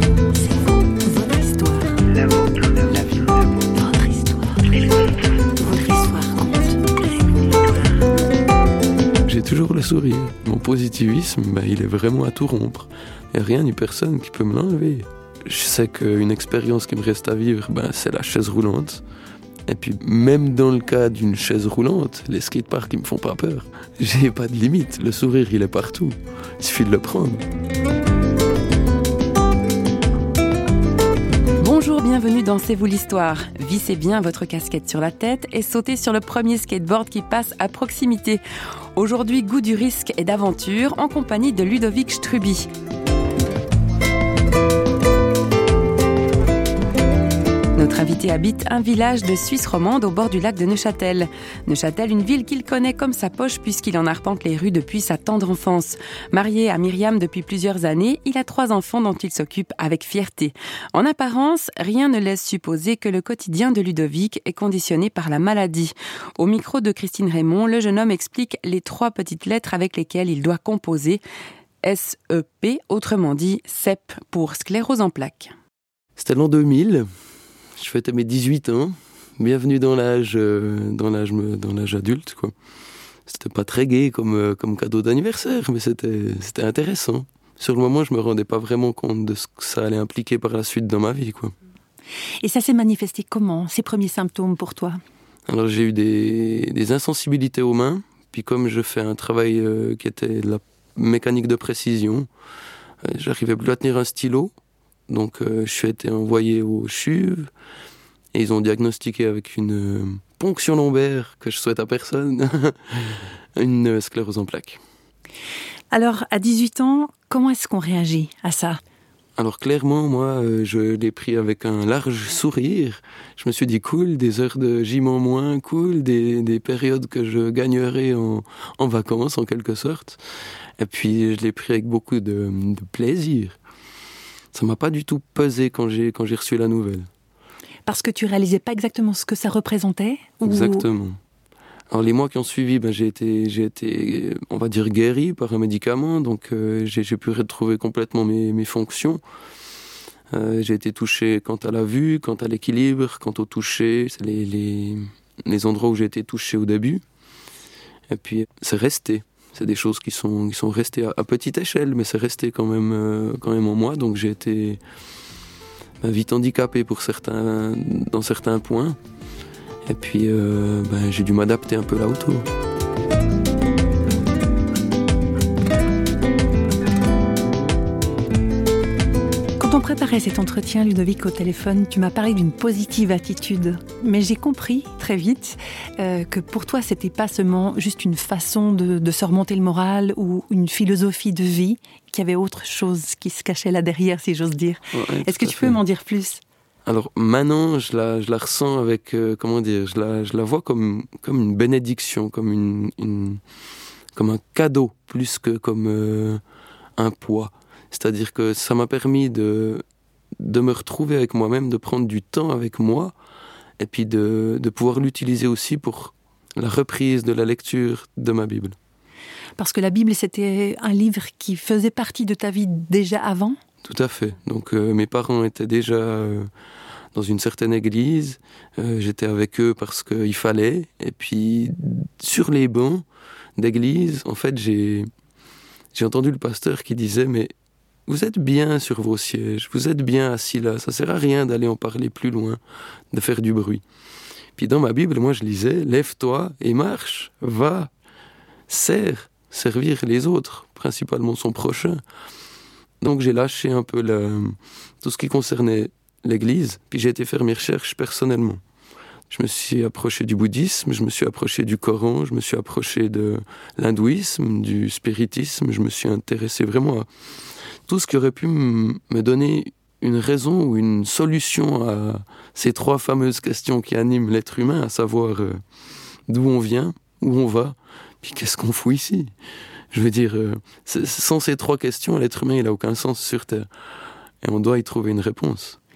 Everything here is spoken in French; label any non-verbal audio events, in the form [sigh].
J'ai toujours le sourire. Mon positivisme, ben, il est vraiment à tout rompre. A rien ni personne qui peut me l'enlever. Je sais qu'une expérience qui me reste à vivre, ben, c'est la chaise roulante. Et puis même dans le cas d'une chaise roulante, les skateparks ils me font pas peur. J'ai pas de limite, le sourire il est partout. Il suffit de le prendre. Bienvenue dans C'est vous l'histoire. Vissez bien votre casquette sur la tête et sautez sur le premier skateboard qui passe à proximité. Aujourd'hui, goût du risque et d'aventure en compagnie de Ludovic Struby. Notre invité habite un village de Suisse romande au bord du lac de Neuchâtel. Neuchâtel, une ville qu'il connaît comme sa poche puisqu'il en arpente les rues depuis sa tendre enfance. Marié à Myriam depuis plusieurs années, il a trois enfants dont il s'occupe avec fierté. En apparence, rien ne laisse supposer que le quotidien de Ludovic est conditionné par la maladie. Au micro de Christine Raymond, le jeune homme explique les trois petites lettres avec lesquelles il doit composer. SEP, autrement dit CEP pour sclérose en plaques. C'était l'an 2000 je fêtais mes 18 ans. Bienvenue dans l'âge, euh, dans l'âge, dans l'âge adulte, quoi. C'était pas très gai comme, euh, comme cadeau d'anniversaire, mais c'était, c'était intéressant. Sur le moment, je me rendais pas vraiment compte de ce que ça allait impliquer par la suite dans ma vie, quoi. Et ça s'est manifesté comment, ces premiers symptômes pour toi? Alors j'ai eu des, des, insensibilités aux mains, puis comme je fais un travail euh, qui était de la mécanique de précision, j'arrivais plus à tenir un stylo, donc je suis été envoyé au CHUV, et ils ont diagnostiqué avec une euh, ponction lombaire que je souhaite à personne, [laughs] une euh, sclérose en plaques. Alors, à 18 ans, comment est-ce qu'on réagit à ça? Alors clairement, moi, euh, je l'ai pris avec un large sourire. Je me suis dit, cool, des heures de gym en moins, cool, des, des périodes que je gagnerai en, en, vacances, en quelque sorte. Et puis, je l'ai pris avec beaucoup de, de plaisir. Ça m'a pas du tout pesé quand j'ai quand j'ai reçu la nouvelle parce que tu réalisais pas exactement ce que ça représentait Exactement. Alors les mois qui ont suivi, ben, j'ai été, j'ai été, on va dire guéri par un médicament, donc euh, j'ai pu retrouver complètement mes, mes fonctions. Euh, j'ai été touché quant à la vue, quant à l'équilibre, quant au toucher, les, les, les, endroits où j'ai été touché au début. Et puis c'est resté. C'est des choses qui sont, restées à, petite échelle, mais c'est resté quand même, euh, quand même en moi. Donc j'ai été, vite handicapé pour certains, dans certains points. Et puis euh, ben, j'ai dû m'adapter un peu là autour. Préparait cet entretien, Ludovic, au téléphone, tu m'as parlé d'une positive attitude. Mais j'ai compris très vite euh, que pour toi, c'était pas seulement juste une façon de, de se remonter le moral ou une philosophie de vie, qu'il y avait autre chose qui se cachait là derrière, si j'ose dire. Est-ce que tu peux m'en dire plus? Alors maintenant, je la, je la ressens avec, euh, comment dire, je la, je la vois comme, comme une bénédiction, comme, une, une comme un cadeau, plus que comme euh, un poids. C'est-à-dire que ça m'a permis de, de me retrouver avec moi-même, de prendre du temps avec moi, et puis de, de pouvoir l'utiliser aussi pour la reprise de la lecture de ma Bible. Parce que la Bible, c'était un livre qui faisait partie de ta vie déjà avant? Tout à fait. Donc euh, mes parents étaient déjà euh, dans une certaine église. Euh, J'étais avec eux parce qu'il fallait. Et puis sur les bancs d'église, en fait, j'ai j'ai entendu le pasteur qui disait mais vous êtes bien sur vos sièges, vous êtes bien assis là, ça sert à rien d'aller en parler plus loin, de faire du bruit. Puis dans ma Bible, moi je lisais, lève-toi et marche, va, sers, servir les autres, principalement son prochain. Donc j'ai lâché un peu tout ce qui concernait l'Église, puis j'ai été faire mes recherches personnellement. Je me suis approché du bouddhisme, je me suis approché du Coran, je me suis approché de l'hindouisme, du spiritisme, je me suis intéressé vraiment à tout ce qui aurait pu me donner une raison ou une solution à ces trois fameuses questions qui animent l'être humain, à savoir euh, d'où on vient, où on va, qu'est-ce qu'on fout ici Je veux dire, euh, sans ces trois questions, l'être humain, il n'a aucun sens sur Terre. Et on doit y trouver une réponse.